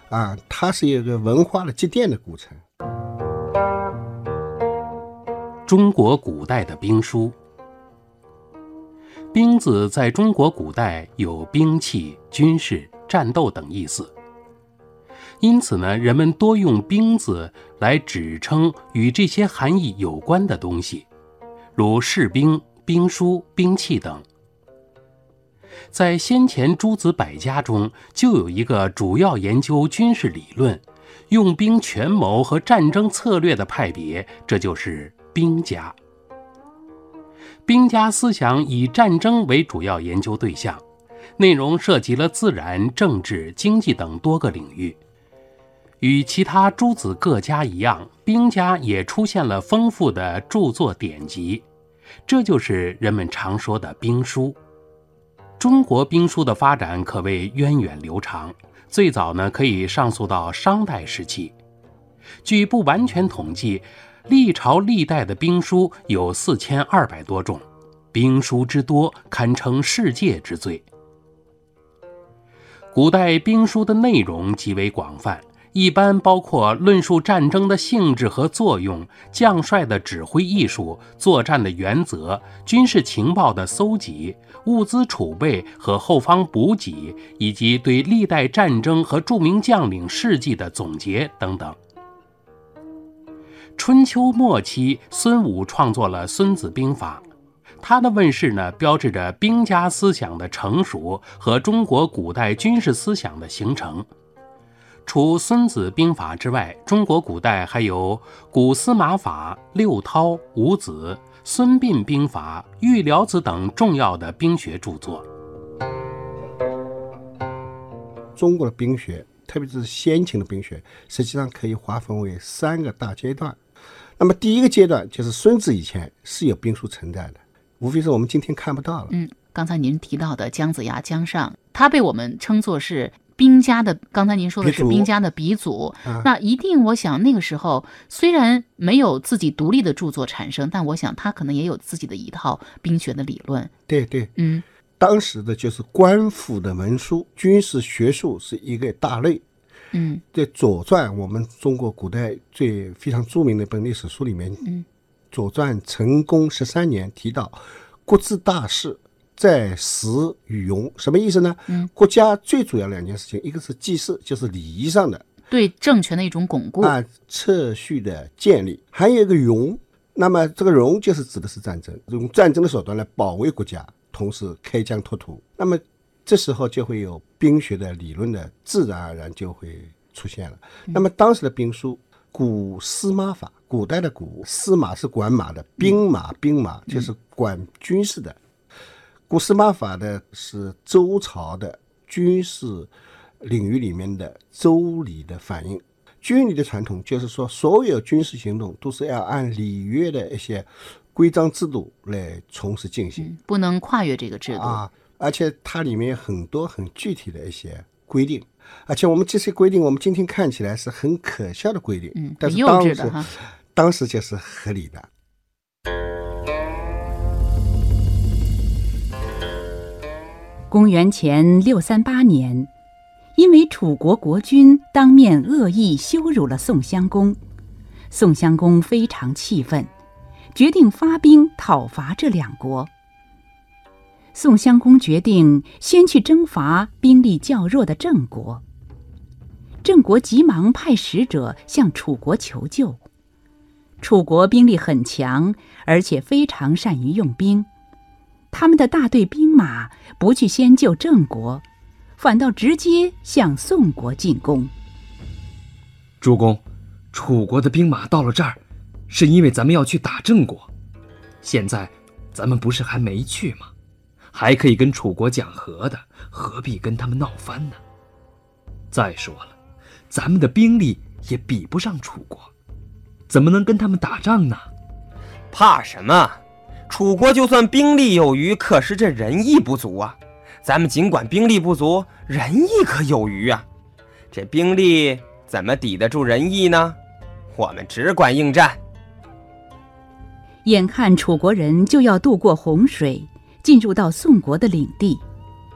啊，它是一个文化的积淀的过程。中国古代的兵书，兵字在中国古代有兵器、军事、战斗等意思，因此呢，人们多用兵字来指称与这些含义有关的东西，如士兵、兵书、兵器等。在先前诸子百家中，就有一个主要研究军事理论、用兵权谋和战争策略的派别，这就是兵家。兵家思想以战争为主要研究对象，内容涉及了自然、政治、经济等多个领域。与其他诸子各家一样，兵家也出现了丰富的著作典籍，这就是人们常说的兵书。中国兵书的发展可谓源远流长，最早呢可以上溯到商代时期。据不完全统计，历朝历代的兵书有四千二百多种，兵书之多堪称世界之最。古代兵书的内容极为广泛，一般包括论述战争的性质和作用、将帅的指挥艺术、作战的原则、军事情报的搜集、物资储备和后方补给，以及对历代战争和著名将领事迹的总结等等。春秋末期，孙武创作了《孙子兵法》，他的问世呢，标志着兵家思想的成熟和中国古代军事思想的形成。除《孙子兵法》之外，中国古代还有《古司马法》《六韬》《五子》《孙膑兵法》《玉辽子》等重要的兵学著作。中国的兵学，特别是先秦的兵学，实际上可以划分为三个大阶段。那么第一个阶段就是孙子以前是有兵书存在的，无非是我们今天看不到了。嗯，刚才您提到的姜子牙、姜尚，他被我们称作是兵家的，刚才您说的是兵家的鼻祖，啊。那一定我想那个时候虽然没有自己独立的著作产生，但我想他可能也有自己的一套兵学的理论。对对，嗯。当时的就是官府的文书，军事学术是一个大类。嗯。在《左传》，我们中国古代最非常著名的一本历史书里面，嗯左传》成功十三年提到，国之大事，在时与用。什么意思呢？嗯，国家最主要两件事情，一个是祭祀，就是礼仪上的对政权的一种巩固。啊秩序的建立，还有一个容。那么这个容就是指的是战争，用战争的手段来保卫国家，同时开疆拓土。那么这时候就会有兵学的理论的自然而然就会出现了。那么当时的兵书，古司马法，古代的古司马是管马的，兵马兵马就是管军事的。古司马法的是周朝的军事领域里面的周礼的反应。军礼的传统就是说，所有军事行动都是要按礼乐的一些规章制度来从事进行。嗯，不能跨越这个制度。啊，而且它里面有很多很具体的一些规定，而且我们这些规定，我们今天看起来是很可笑的规定，嗯，但是当时。当时就是合理的。公元前六三八年，因为楚国国君当面恶意羞辱了宋襄公，宋襄公非常气愤，决定发兵讨伐这两国。宋襄公决定先去征伐兵力较弱的郑国。郑国急忙派使者向楚国求救。楚国兵力很强，而且非常善于用兵。他们的大队兵马不去先救郑国，反倒直接向宋国进攻。主公，楚国的兵马到了这儿，是因为咱们要去打郑国。现在咱们不是还没去吗？还可以跟楚国讲和的，何必跟他们闹翻呢？再说了，咱们的兵力也比不上楚国，怎么能跟他们打仗呢？怕什么？楚国就算兵力有余，可是这仁义不足啊。咱们尽管兵力不足，仁义可有余啊。这兵力怎么抵得住仁义呢？我们只管应战。眼看楚国人就要渡过洪水，进入到宋国的领地，